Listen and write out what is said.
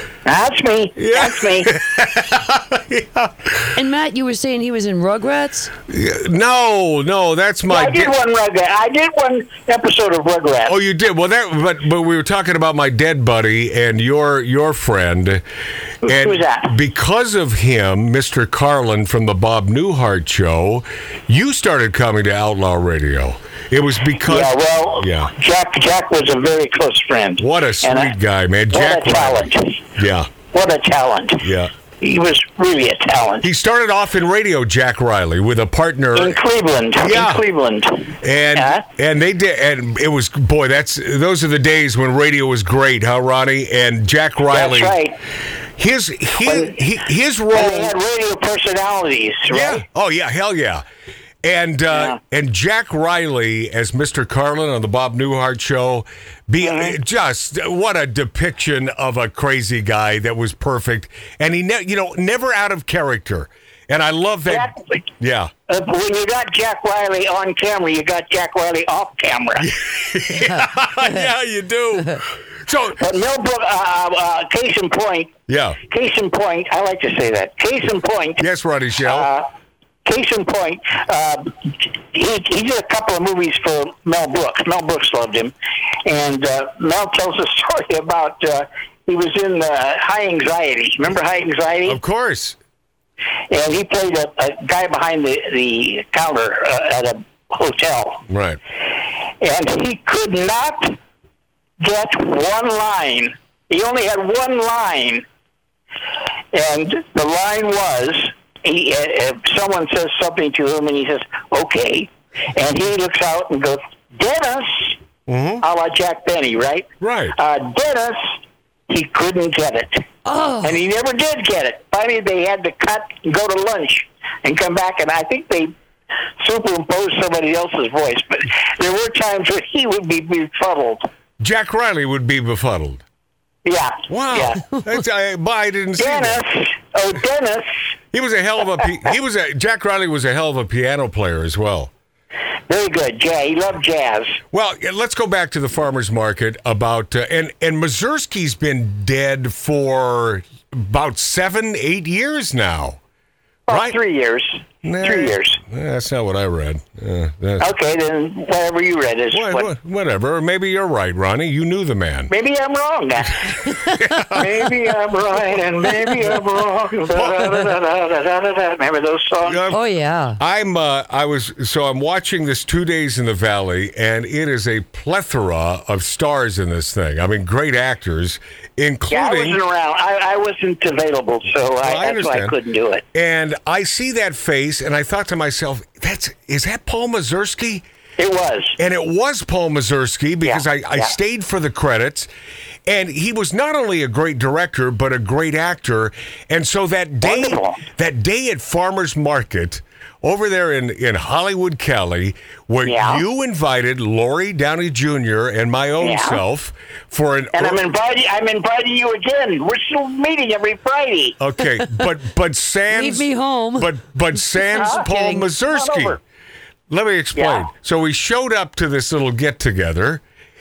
That's me. That's me. And Matt, you were saying he was in Rugrats. No, no, that's my. I did one Rugrat. I did one episode of Rugrats. Oh, you did. Well, that but but we were talking about my dead buddy and your your friend, and who's that? because of him, Mr. Carlin from the Bob Newhart show, you started coming to Outlaw Radio. It was because yeah. Well, Yeah. Jack Jack was a very close friend. what a sweet And I- guy, man, What Jack. a Riley. talent! Yeah, What a talent! yeah. He was really a talent. He started off in radio, Jack Riley, with a partner in Cleveland. Yeah. In Cleveland. And Yeah. and they did, and it was boy. That's those are the days when radio was great, huh, Ronnie? And Jack Riley. That's right. His his When- his, his And they role. had radio personalities, Yeah. right? Oh yeah. Hell yeah. And uh, and Jack Riley as Mr. Carlin on the Bob Newhart show, be Uh-huh. just what a depiction of a crazy guy that was perfect, and he ne- you know never out of character, and I love that. Exactly. Yeah. Uh, but when you got Jack Riley on camera, you got Jack Riley off camera. yeah, you do. So But Millbrook, uh, uh, uh, case in point, yeah. case in point, I like to say that. Case in point, Yes, Ronnie Shell. uh, case in point, uh, he, he did a couple of movies for Mel Brooks. Mel Brooks loved him. And uh, Mel tells a story about uh, he was in uh, High Anxiety. Remember High Anxiety? of course. and he played a, a guy behind the, the counter uh, at a hotel. Right. And he could not get one line. He only had one line. And the line was he, uh, uh, someone says something to him, and he says, okay. And he looks out and goes, Dennis, a la Jack Benny, right? Right. Uh, Dennis, he couldn't get it. Oh, And he never did get it. Finally, they had to cut and go to lunch and come back. And I think they superimposed somebody else's voice. But there were times where he would be befuddled. Jack Riley would be befuddled. Yeah. Wow. Yeah. That's, I, but I didn't see that. Dennis. Oh, Dennis. He was a hell of a pi- he was a Jack Riley was a hell of a piano player as well. Very good. Yeah, he loved jazz. Well, yeah, let's go back to the farmers market about uh, and and Mazursky's been dead for about seven eight years now. Oh, Right. Three years. Nah, Three years. That's not what I read. Uh, that's, Okay, then whatever you read is Wha- what. wha- Whatever. Maybe you're right, Ronnie. You knew the man. Maybe I'm wrong. maybe I'm right and maybe I'm wrong. Remember those songs? Yeah, oh yeah. Uh, I'm uh, I was so I'm watching this two days in the valley, and it is a plethora of stars in this thing. I mean, great actors, Yeah, I including. wasn't around. I, I wasn't available, so I, Well, I that's why I understand. couldn't do it. and I see that face, and I thought to myself, "That's is that Paul Mazursky?" It was. And it was Paul Mazursky because Yeah, I, I yeah. stayed for the credits, And he was not only a great director, but a great actor. And so that day, Wonderful. that day at Farmer's Market over there in, in Hollywood, Cali, where Yeah. you invited Lori Downey Jr. and my own Yeah. self for an. And I'm inviting. I'm inviting you again. We're still meeting every Friday. Okay, but but Sans me home. But but Sans Huh? Paul Kidding. Come Mazursky. over. Let me explain. Yeah. So we showed up to this little get together